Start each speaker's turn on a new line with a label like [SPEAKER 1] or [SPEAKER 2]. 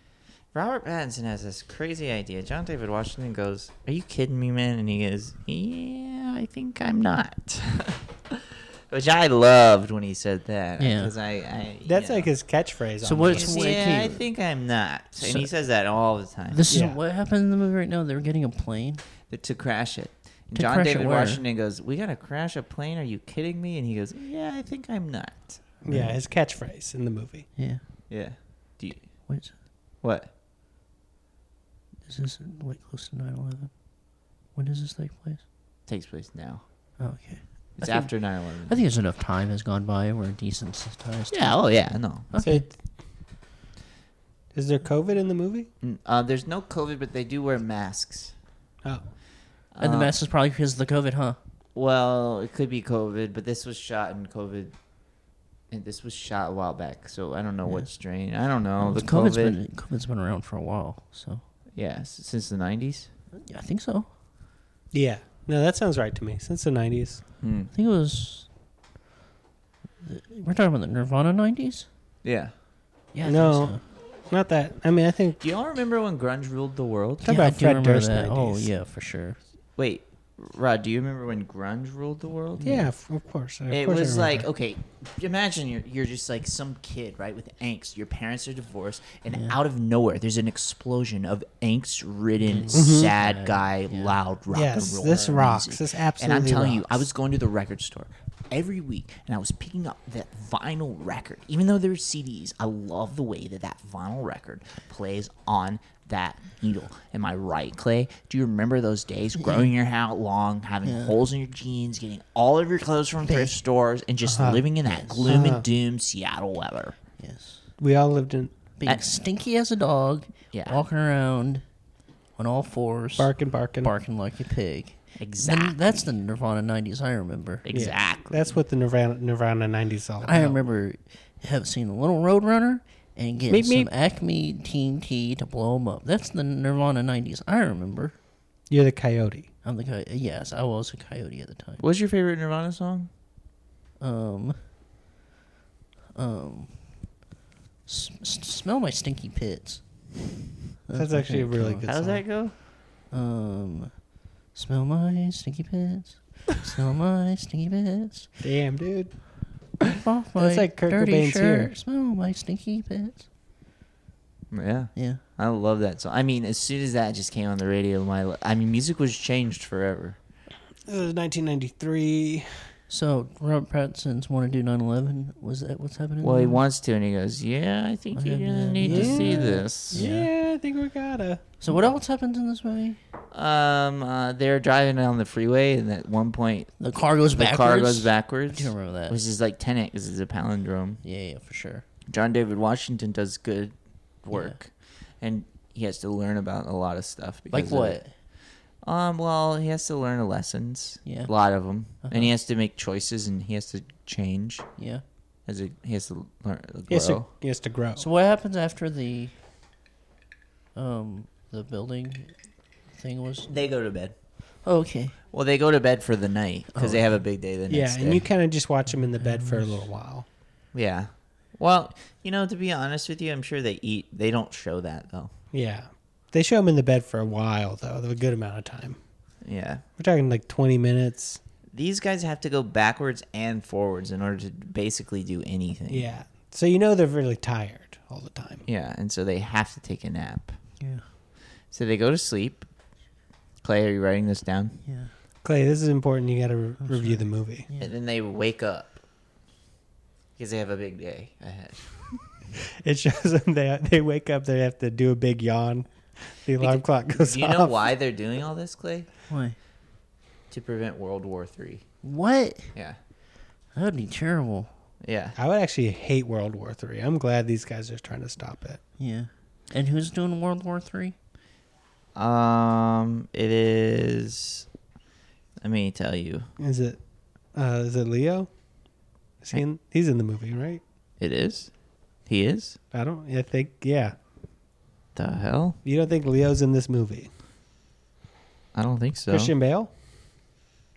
[SPEAKER 1] Robert Pattinson has this crazy idea. John David Washington goes, "Are you kidding me, man?" And he goes, "Yeah, I think I'm not." which I loved when he said that.
[SPEAKER 2] Yeah.
[SPEAKER 1] because I, I you
[SPEAKER 3] That's
[SPEAKER 1] know.
[SPEAKER 3] like his catchphrase.
[SPEAKER 2] So
[SPEAKER 3] on
[SPEAKER 2] what-
[SPEAKER 3] these.
[SPEAKER 2] so what-
[SPEAKER 1] yeah, I
[SPEAKER 2] cute.
[SPEAKER 1] think I'm not, and
[SPEAKER 2] So-
[SPEAKER 1] he says that all the time.
[SPEAKER 2] This
[SPEAKER 3] Yeah.
[SPEAKER 2] is what happened in the movie right now. They're getting a plane.
[SPEAKER 1] to crash it. And
[SPEAKER 2] To
[SPEAKER 1] John
[SPEAKER 2] crash it
[SPEAKER 1] David
[SPEAKER 2] where?
[SPEAKER 1] Washington goes, "We gotta crash a plane? Are you kidding me?" And he goes, "Yeah, I think I'm not."
[SPEAKER 3] Yeah, his catchphrase in the movie.
[SPEAKER 2] Yeah.
[SPEAKER 1] Yeah. Do you,
[SPEAKER 2] Wait, is-
[SPEAKER 1] what?
[SPEAKER 2] is this like close to 9/11? When does this take place?
[SPEAKER 1] Takes place now.
[SPEAKER 2] Oh, okay.
[SPEAKER 1] It's
[SPEAKER 2] I think-
[SPEAKER 1] after 9/11.
[SPEAKER 2] I think there's enough time has gone by where desensitized.
[SPEAKER 1] yeah. Oh yeah. No.
[SPEAKER 3] So it- is there COVID in the movie?
[SPEAKER 1] Mm, Uh, there's no COVID, but they do wear masks.
[SPEAKER 3] Oh,
[SPEAKER 2] And the
[SPEAKER 1] Uh,
[SPEAKER 2] mess is probably because of the COVID, huh?
[SPEAKER 1] Well, it could be COVID, but this was shot in COVID. And this was shot a while back, so I don't know what strain. I don't
[SPEAKER 3] Oh,
[SPEAKER 1] know the COVID.
[SPEAKER 2] COVID's been COVID's been around for a while, so
[SPEAKER 1] yeah, s- since the nineties.
[SPEAKER 2] yeah, I think so.
[SPEAKER 3] yeah. No, that sounds right to me. Since the '90s.
[SPEAKER 1] Hmm.
[SPEAKER 2] I think it was. We're talking about the Nirvana '90s.
[SPEAKER 1] Yeah.
[SPEAKER 2] Yeah. I think so.
[SPEAKER 3] No, not that. I mean, I think
[SPEAKER 1] Do y'all remember when grunge ruled the world?
[SPEAKER 3] Talk
[SPEAKER 2] Yeah, I
[SPEAKER 3] about
[SPEAKER 2] do
[SPEAKER 3] Fred
[SPEAKER 2] remember
[SPEAKER 3] Durst
[SPEAKER 2] that. Oh
[SPEAKER 3] 90s.
[SPEAKER 2] yeah, for sure.
[SPEAKER 1] Wait, Rod, do you remember when grunge ruled the world?
[SPEAKER 3] yeah, of of course. Of
[SPEAKER 1] It
[SPEAKER 3] course I
[SPEAKER 1] was
[SPEAKER 3] remember.
[SPEAKER 1] like okay, imagine you're you're just like some kid, right, with angst. Your parents are divorced, and out of nowhere, there's an explosion of angst-ridden, sad guy, loud rock
[SPEAKER 3] Mm-hmm. Yes,
[SPEAKER 1] and roll.
[SPEAKER 3] this rocks.
[SPEAKER 1] music.
[SPEAKER 3] This
[SPEAKER 1] And
[SPEAKER 3] absolutely
[SPEAKER 1] I'm telling you, I
[SPEAKER 3] rocks.
[SPEAKER 1] was going to the record store every week, and I was picking up that vinyl record. Even though there were CDs, I love the way that that vinyl record plays on that needle. Am I right, Clay? Do you remember those days growing your hair out long, having holes in your jeans, getting all of your clothes from thrift stores, and just
[SPEAKER 3] Uh-huh.
[SPEAKER 1] living in that gloom and doom Seattle weather?
[SPEAKER 2] Yes.
[SPEAKER 3] we all lived in
[SPEAKER 2] Being
[SPEAKER 1] Uh,
[SPEAKER 2] stinky as a dog.
[SPEAKER 1] Yeah.
[SPEAKER 2] Walking around on all fours.
[SPEAKER 3] barking, barking,
[SPEAKER 2] Barking like a pig.
[SPEAKER 1] Exactly.
[SPEAKER 2] And that's the Nirvana '90s. I remember.
[SPEAKER 3] Yeah.
[SPEAKER 1] Exactly.
[SPEAKER 3] That's what the Nirvana, Nirvana '90s is all about.
[SPEAKER 2] I remember having seen the Little Roadrunner and getting
[SPEAKER 3] Meep,
[SPEAKER 2] some
[SPEAKER 3] meep.
[SPEAKER 2] Acme Teen Tea to blow them up. That's the Nirvana '90s. I remember.
[SPEAKER 3] You're the coyote.
[SPEAKER 2] I'm the coyote. Yes, I was a coyote at the time.
[SPEAKER 1] What's your favorite Nirvana song?
[SPEAKER 2] Um. Um. S- s- smell my stinky pits.
[SPEAKER 3] That's,
[SPEAKER 2] my
[SPEAKER 3] actually a
[SPEAKER 2] favorite
[SPEAKER 3] really
[SPEAKER 2] song.
[SPEAKER 3] good.
[SPEAKER 1] How
[SPEAKER 3] song.
[SPEAKER 1] does that go?
[SPEAKER 2] Um. Smell my stinky pits. smell my stinky pits.
[SPEAKER 3] Damn, dude.
[SPEAKER 2] Rip off my
[SPEAKER 3] That's like Kurt
[SPEAKER 2] dirty
[SPEAKER 3] Cobain's
[SPEAKER 2] shirt.
[SPEAKER 3] here.
[SPEAKER 2] Smell my stinky pits.
[SPEAKER 1] Yeah.
[SPEAKER 2] Yeah.
[SPEAKER 1] I love that song. I mean, as soon as that just came on the radio, my li- I mean, music was changed forever.
[SPEAKER 3] This is 1993.
[SPEAKER 2] So Robert Pattinson's want to do 9/11. Was that what's happening?
[SPEAKER 1] Well, he
[SPEAKER 2] there?
[SPEAKER 1] wants to, and he goes, "Yeah, I think you're gonna need to see this."
[SPEAKER 3] Yeah, I think we gotta.
[SPEAKER 2] So what else happens in this movie?
[SPEAKER 1] Um, uh, they're driving down the freeway, and at one point,
[SPEAKER 2] The car goes
[SPEAKER 1] the
[SPEAKER 2] backwards.
[SPEAKER 1] car goes backwards.
[SPEAKER 2] I do remember that.
[SPEAKER 1] Which is like 10 because it's a palindrome.
[SPEAKER 2] Yeah, yeah, for sure.
[SPEAKER 1] John David Washington does good work, and he has to learn about a lot of stuff. Because
[SPEAKER 2] Like
[SPEAKER 1] of
[SPEAKER 2] what?
[SPEAKER 1] it. Um, well, he has to learn lessons.
[SPEAKER 2] Yeah. Uh-huh.
[SPEAKER 1] a lot of them, and he has to make choices, and he has to change.
[SPEAKER 2] Yeah.
[SPEAKER 1] As a, he has to learn. uh, Grow.
[SPEAKER 3] He has, to, he has to grow.
[SPEAKER 2] So what happens after the um the building thing was
[SPEAKER 1] They go to bed.
[SPEAKER 2] oh, okay.
[SPEAKER 1] Well, they go to bed for the night because they have a big day the next
[SPEAKER 3] Oh. yeah,
[SPEAKER 1] day.
[SPEAKER 3] and you kind of just watch him in the bed for a little while.
[SPEAKER 1] yeah. Well, you know, to be honest with you, I'm sure they eat. They don't show that though.
[SPEAKER 3] Yeah. They show him in the bed for a while, though, a good amount of time.
[SPEAKER 1] Yeah.
[SPEAKER 3] We're talking like 20 minutes.
[SPEAKER 1] These guys have to go backwards and forwards in order to basically do anything.
[SPEAKER 3] Yeah. So you know they're really tired all the time.
[SPEAKER 1] Yeah, and so they have to take a nap.
[SPEAKER 2] Yeah.
[SPEAKER 1] So they go to sleep. Clay, are you writing this down?
[SPEAKER 2] Yeah.
[SPEAKER 3] Clay, this is important. You got to re- review the movie.
[SPEAKER 1] And then they wake up because they have a big day ahead.
[SPEAKER 3] It shows them they they wake up, they have to do a big yawn. The alarm clock goes
[SPEAKER 1] Do you know
[SPEAKER 3] off.
[SPEAKER 1] why they're doing all this, Clay?
[SPEAKER 2] Why?
[SPEAKER 1] To prevent World War Three.
[SPEAKER 2] What?
[SPEAKER 1] Yeah.
[SPEAKER 2] That would be terrible.
[SPEAKER 1] Yeah.
[SPEAKER 3] I would actually hate World War Three. I'm glad these guys are trying to stop it.
[SPEAKER 2] Yeah. And who's doing World War Three?
[SPEAKER 1] Um, it is. Let me tell you,
[SPEAKER 3] Is it? Uh, is it Leo? Is he in, he's in the movie, right?
[SPEAKER 1] it is. He is.
[SPEAKER 3] I don't. I think. Yeah.
[SPEAKER 1] The hell?
[SPEAKER 3] You don't think Leo's in this movie?
[SPEAKER 1] I don't think so.
[SPEAKER 3] Christian Bale.